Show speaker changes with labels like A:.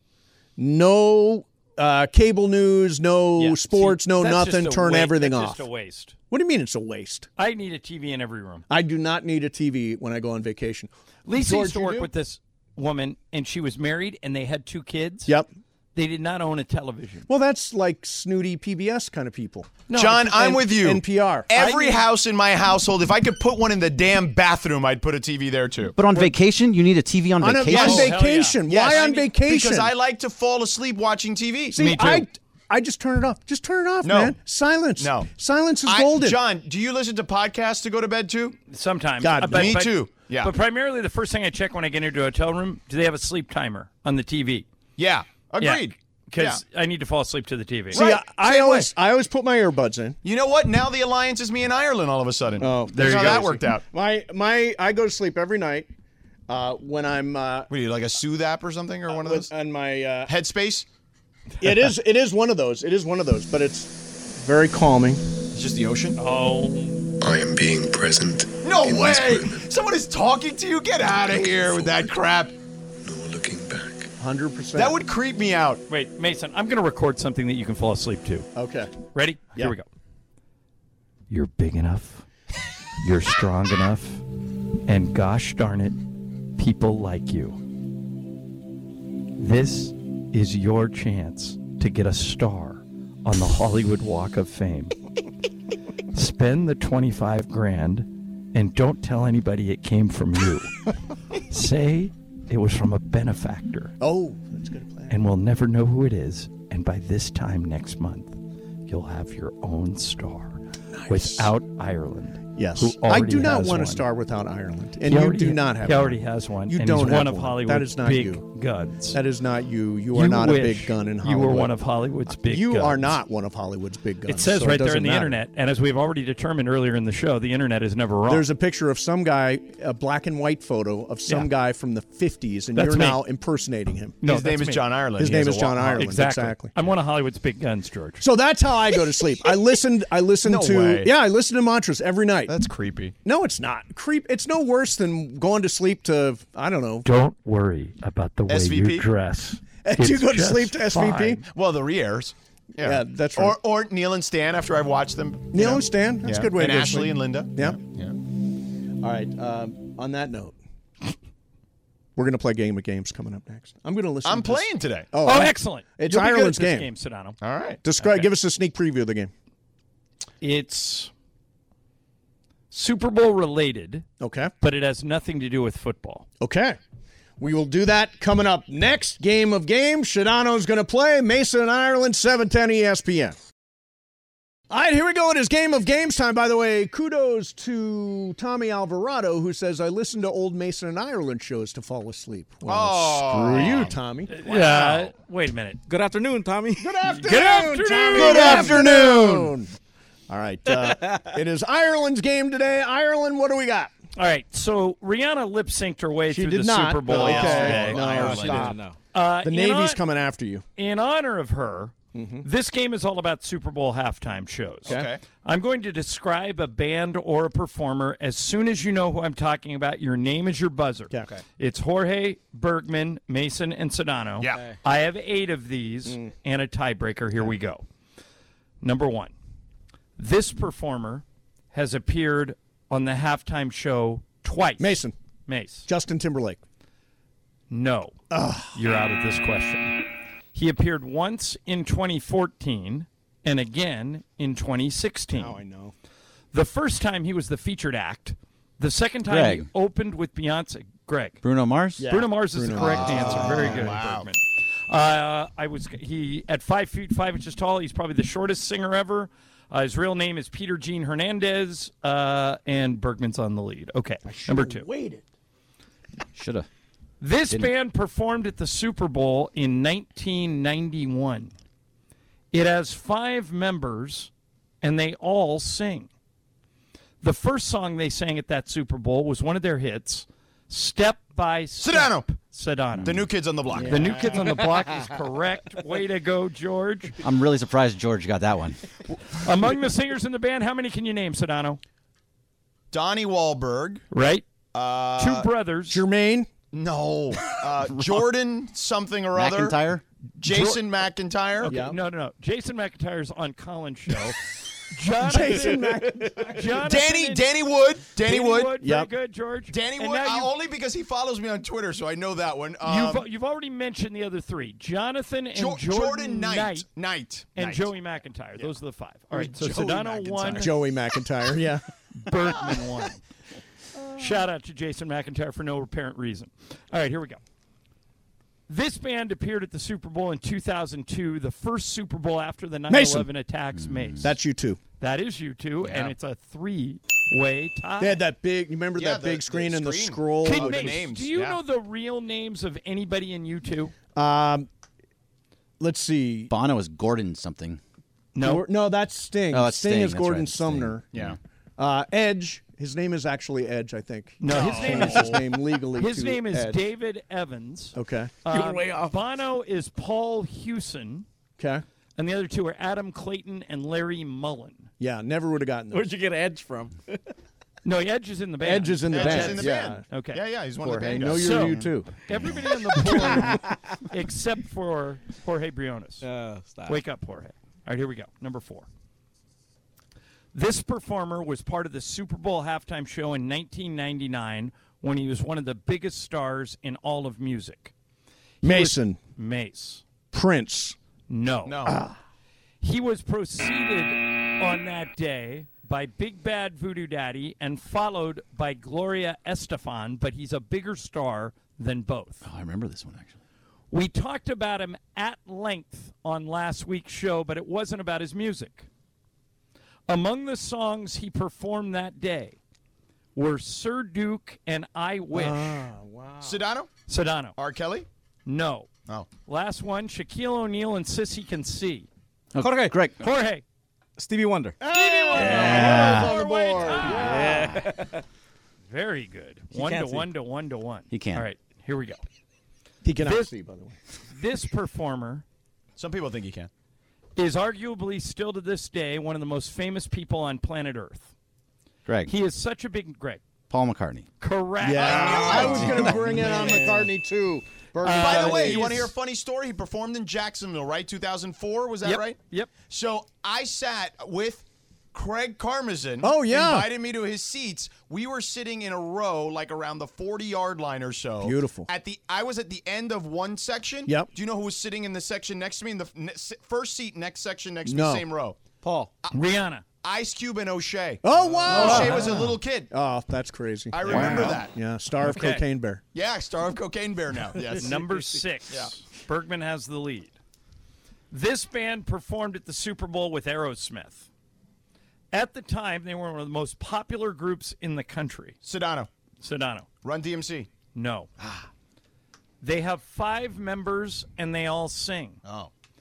A: No uh, cable news, no
B: Yeah.
A: sports,
B: See,
A: no
B: that's
A: nothing.
B: just a
A: Turn
B: wa-
A: everything
B: that's
A: off.
B: Just a waste.
A: What do you mean it's a waste?
B: I need a TV in every room.
A: I do not need a TV when I go on vacation.
B: Lisa
A: George,
B: used to
A: you
B: work
A: do?
B: with this woman, and she was married, and they had two kids.
A: Yep.
B: They did not own a television.
A: Well, that's like snooty PBS kind of people.
B: No,
C: John, I'm
A: And-
C: with you.
A: NPR.
C: Every
A: I-
C: house in my household, if I could put one in the damn bathroom, I'd put a TV there too.
D: But on vacation, you need a TV on
A: On, a,
D: vacation.
A: on
C: Oh, hell yeah.
A: vacation. Why on vacation?
C: Because I like to fall asleep watching TV.
A: See,
B: Me too.
A: I, I just turn it off. Just turn it off,
C: No.
A: man. Silence.
C: No.
A: Silence is
C: I-
A: golden.
C: John, do you listen to podcasts to go to bed too?
B: Sometimes.
A: God,
B: Uh, but-
C: me
B: but-
C: too. Yeah.
B: But primarily, the first thing I check when I get into a hotel room, do they have a sleep timer on the TV?
C: Yeah, agreed.
B: Because
C: Yeah.
B: I need to fall asleep to the TV.
A: See,
C: Right.
A: I, I
C: Same way.
A: always I always put my earbuds in.
C: You know what? Now the alliance is me and Ireland all of a sudden.
A: Oh,
C: there
A: you
C: how
A: go.
C: that worked out.
A: My my I go to sleep every night uh, when I'm uh,
C: What are you like a Sooth app or something or one of those?
A: with, on my. Uh,
C: Headspace.
A: it is it is one of those. It is one of those, but it's very calming.
C: It's just the ocean.
B: Oh,
E: I am being present.
C: No
E: in
C: way!
E: This moment,
C: Someone is talking to you. Get out of here with that crap.
E: nor looking back.
A: Hundred percent.
C: That would creep me out.
B: wait, Mason, I'm going to record something that you can fall asleep to.
A: okay.
B: Ready?
A: Yeah.
B: Here we go. You're big enough. You're strong enough. And gosh darn it, people like you. This is your chance to get a star on the Hollywood Walk of Fame. Spend the 25 grand and don't tell anybody it came from you. Say it was from a benefactor
A: Oh, that's a good plan.
B: and we'll never know who it is. And by this time next month, you'll have your own star without Ireland. who
A: Yes, I
B: already
A: do not
B: has
A: want
B: one.
A: a star without Ireland,
B: He
A: and you
B: already-
A: do not have.
B: He
A: one.
B: already has one.
A: You
B: and
A: don't
B: he's
A: have
B: one of
A: one.
B: Hollywood's
A: That is not
B: big
A: you.
B: guns.
A: That is not you. You are not a big gun in Hollywood.
B: You were one of Hollywood's big.
A: You
B: guns.
A: are not one of Hollywood's big guns.
B: It says
A: so
B: right there
A: doesn't
B: in the
A: matter.
B: internet, and as we've already determined earlier in the show, the internet is never
C: Oh.
B: wrong.
A: There's a picture of some guy, a black and white photo of some
B: Yeah.
A: guy from the 50s, and
B: That's
A: you're
B: me.
A: now impersonating him.
B: no,
C: His name
B: that's
C: is
B: me.
C: John Ireland.
A: His
C: He has
A: name is
C: a
A: John
C: wa-
A: Ireland.
B: Exactly.
A: Exactly.
B: I'm one of Hollywood's big guns, George.
A: So that's how I go to sleep. I listened. I listened
C: No
A: to
C: way.
A: yeah. I listen to mantras every night.
C: That's creepy.
A: no, it's not creep. It's no worse than going to sleep to I don't know.
B: Don't worry about the way
C: SVP?
B: you dress.
A: Do you
B: It's
A: go to
B: just
A: sleep to SVP?
B: fine.
C: Well, the Rears.
A: Yeah, that's right.
C: Or, or Neil and Stan after I've watched them. you
A: Neil
C: know.
A: and Stan. That's
C: Yeah.
A: a good way.
C: And
A: to go to
C: Ashley
A: sleep.
C: and Linda.
A: Yeah.
C: Yeah.
A: All right. Um, on that note, we're gonna play a game of games coming up next. I'm gonna listen.
C: I'm
A: to-
C: playing today.
A: Oh,
B: Oh,
A: I-
B: excellent!
A: It's
B: You'll be good at
A: Ireland's
B: this
A: game.
B: game Sedano.
C: All right.
A: Describe. Give us a sneak preview of the game.
B: It's Super Bowl related,
A: Okay.
B: but it has nothing to do with football.
A: Okay. We will do that coming up next. Game of games. Shadano's going to play Mason and Ireland, E 710 ESPN. All right, here we go. It is game of games time. By the way, kudos to Tommy Alvarado, who says, I listen to old Mason and Ireland shows to fall asleep. Well,
C: Oh.
A: screw you, Tommy. Good
B: Yeah. Uh, Wait a minute.
F: Good afternoon, Tommy.
A: afternoon,
B: afternoon,
A: Tommy.
B: Good
A: afternoon. All right. uh, it is Ireland's game today. Ireland, what do we got?
B: All right. So Rihanna lip synced her way through
A: did
B: the
A: not,
B: Super Bowl
A: but okay.
B: yesterday.
A: No, stop.
B: Uh,
A: The
B: in
A: Navy's
B: hon-
A: coming after you.
B: In honor of her, this game is all about Super Bowl halftime shows.
C: Mm-hmm. Okay.
B: I'm going to describe a band or a performer. As soon as you know who I'm talking about, your name is your buzzer.
A: Yeah. Okay.
B: It's Jorge, Bergman, Mason, and Sedano.
C: Yeah. Okay. Mm.
B: I have eight of these and a tiebreaker. Here we go. Number one this performer has appeared on the halftime show twice.
A: Mason,
B: Mace.
A: Justin Timberlake.
B: No. You're out of this question. He appeared once in 2014 and again in 2016.
A: know.
B: The first time he was the featured act. The second time he
D: Greg.
B: opened with Beyonce. Greg.
D: Bruno Mars?
B: Yeah. Bruno Mars is the
D: Bruno
B: correct
D: Mars.
B: answer. Very good.
D: Wow.
B: Bergman. Uh, I was he at five feet five inches tall. He's probably the shortest singer ever. Uh, his real name is Peter Gene Hernandez, uh, and Bergman's on the lead. Okay, number two.
G: Waited.
D: Shoulda.
B: This
D: Didn't.
B: band performed at the Super Bowl in 1991. It has five members, and they all sing. The first song they sang at that Super Bowl was one of their hits, Step by Step. Sedano. Sedano.
C: The New Kids on the Block.
B: The New Kids on the Block is correct. Way to go, George.
D: I'm really surprised George got that one.
B: Among the singers in the band, how many can you name, Sedano?
C: Donnie Wahlberg.
B: Right?
C: Uh,
B: Two brothers.
A: Jermaine?
C: No. Uh, Jordan something or other.
D: McIntyre?
C: Jason McIntyre.
B: Okay, No, no, no. Jason McIntyre's on Colin's show. Jonathan,
C: Jason
B: McIntyre.
C: Danny, Danny Wood, Danny, Wood,
B: Very good, George.
C: Danny
B: And
C: Wood,
B: now
C: uh,
B: you-
C: only because he follows me on Twitter, so I know that one. Um,
B: you've, you've already mentioned the other three: Jonathan and
C: Jo-
B: Jordan,
C: Jordan Knight.
B: Knight,
C: Knight.
B: and
C: Knight.
B: Joey McIntyre. Those are the five. All right, so
C: Joey
B: Sedano one,
A: Joey McIntyre. Yeah.
B: Bergman one. Shout out to Jason McIntyre for no apparent reason. All right, here we go. This band appeared at the Super Bowl in 2002, the first Super Bowl after the 9
A: Mason.
B: 11 attacks.
C: Hmm.
B: Mace.
A: That's you too.
B: That is you two,
A: Yeah.
B: and it's a three-way tie.
A: They had that big. You remember
B: Yeah,
A: that
B: the-
A: big
B: the
A: screen and the
B: screen.
A: scroll. Uh,
B: Kid
A: of
B: Mace,
A: names.
B: do you know the real names of anybody in you two?
A: Um, let's see.
D: Bono is Gordon something.
B: No.
A: Gor- no, that's Sting.
D: Oh, that's
A: Sting,
D: Sting.
A: is
D: That's
A: Gordon
D: right, Sting.
A: Sumner.
D: Yeah.
A: Uh, Edge. His name is actually Edge, I think.
B: No, his
A: I
B: name
A: changed
B: is
A: his name legally.
B: His
A: to
B: name is
A: Edge.
B: David Evans.
A: Okay.
B: Um, Bono is Paul Hewson,
A: Okay.
B: and the other two are Adam Clayton and Larry Mullen.
A: Yeah, never would have gotten those.
F: Where'd you get Edge from?
B: No, Edge is in the band.
A: Edge is in the Edge is band, in the yeah. band.
B: Okay.
A: Yeah, yeah, he's one of the
B: Jorge,
A: band guys. know you're you too.
B: Everybody on the board except for Jorge Briones.
F: Uh, stop.
B: Wake up, Jorge. All right, here we go. Number four. This performer was part of the Super Bowl halftime show in 1999 when he was one of the biggest stars in all of music.
A: Mason.
B: Mace.
A: Prince.
B: No. No. He was proceeded on that day by Big Bad Voodoo Daddy and followed by Gloria Estefan, but he's a bigger star than both.
D: Oh, I remember this one actually.
B: We talked about him at length on last week's show, but it wasn't about his music. Among the songs he performed that day were Sir Duke and I Wish.
C: Sedano?
B: Sedano.
C: R. Kelly?
B: No.
C: Oh.
B: Last one Shaquille O'Neal and Sissy Can See.
F: Jorge.
D: Greg.
B: Jorge.
F: Stevie Wonder.
B: On the board. Very good.
F: He
B: one to
F: can't see.
B: one to one to one.
D: He can.
B: All right, here we go.
A: He cannot
B: This-
A: see, by the way.
B: This performer
C: Some people think he can.
B: is arguably still to this day one of the most famous people on planet Earth.
D: Greg.
B: He is such a big Greg.
D: Paul McCartney.
B: Correct.
A: I was going to bring in on McCartney too. Bergman.
C: By the way,
B: Uh, he's-
C: you want to hear a funny story? He performed in Jacksonville, right? 2004, was that
B: Yep,
C: right?
B: yep.
C: So I sat with Craig Karmazin.
A: Oh, yeah.
C: Invited me to his seats. We were sitting in a row, like around the 40 yard line or so.
A: Beautiful.
C: At the, I was at the end of one section.
A: Yep.
C: Do you know who was sitting in the section next to me? In the f- ne- s- first seat, next section, next to
A: No.
C: me, same row.
F: Paul.
A: Uh,
B: Rihanna.
C: Ice Cube and O'Shea.
A: Oh wow!
C: O'Shea was a little kid.
A: Oh, that's crazy.
C: I remember that.
A: Yeah, star of
B: Okay.
A: cocaine bear.
C: Yeah, star of Cocaine Bear now. Yes.
B: Number six.
C: Yeah.
B: Bergman has the lead. This band performed at the Super Bowl with Aerosmith. At the time, they were one of the most popular groups in the country.
C: Sedano.
B: Sedano.
C: Run DMC.
B: No. They have five members and they all sing.
C: Oh.